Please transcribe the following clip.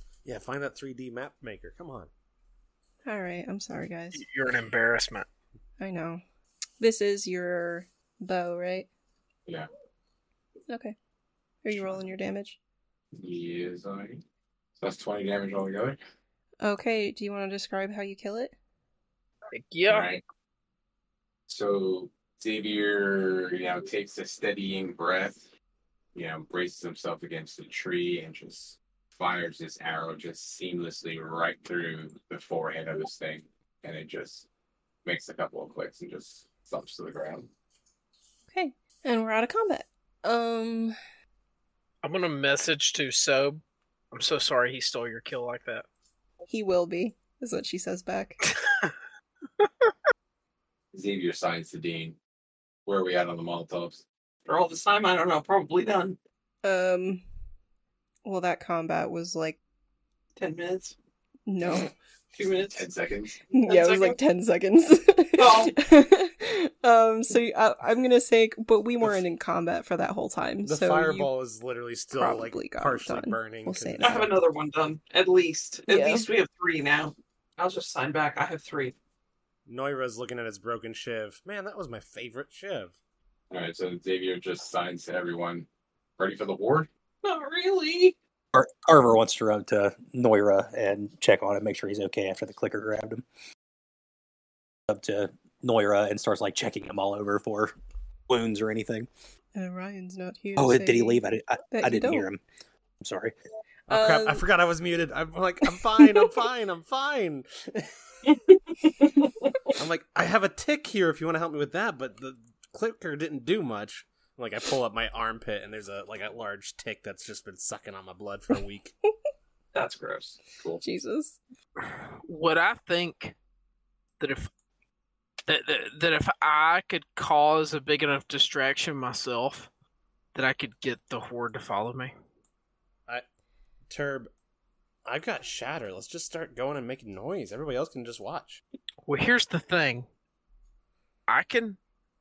Yeah, find that 3D map maker. Come on. All right. I'm sorry, guys. You're an embarrassment. I know. This is your bow, right? Yeah. Okay. Are you rolling your damage? Yes, I. So that's 20 damage altogether. Okay, do you want to describe how you kill it? Heck yeah. All right. So Xavier, you know, takes a steadying breath, you know, braces himself against the tree and just fires this arrow just seamlessly right through the forehead of this thing. And it just makes a couple of clicks and just thumps to the ground. Okay. And we're out of combat. Um, I'm gonna message to Sob. I'm so sorry he stole your kill like that. he will be, is what she says back. Xavier signs to Dean. Where are we at on the Molotovs? For all this time, I don't know. Probably done. Um, well, that combat was like, Ten minutes. no. Two minutes. Ten seconds. yeah, it was like 10 seconds. Oh. um, so uh, I'm going to say, but we weren't in combat for that whole time. The so you- fireball is literally still like probably got partially done. burning. We'll 'cause- say I have another one done. At least. At Yeah. least we have three now. I'll just sign back. I have three. Noira's looking at his broken shiv. Man, that was my favorite shiv. All right. So Xavier just signs to everyone. Ready for the ward? Not really. Ar- Arver wants to run to Noira and check on him, make sure he's okay after the clicker grabbed him. Up to Noira and starts like checking him all over for wounds or anything. Uh, Ryan's not here. Oh, to did he say leave? I, did, I, that I you didn't hear don't. him. I'm sorry. Oh crap! I Um, forgot I was muted. I'm like, I'm fine. I'm fine. I'm fine. I'm like, I have a tick here. If you want to help me with that, but the clicker didn't do much. Like, I pull up my armpit and there's a like a large tick that's just been sucking on my blood for a week. That's gross. Cool. Jesus. Would I think that if that, that that if I could cause a big enough distraction myself, that I could get the horde to follow me? Turb, I've got shatter. Let's just start going and making noise. Everybody else can just watch. Well, here's the thing. I can,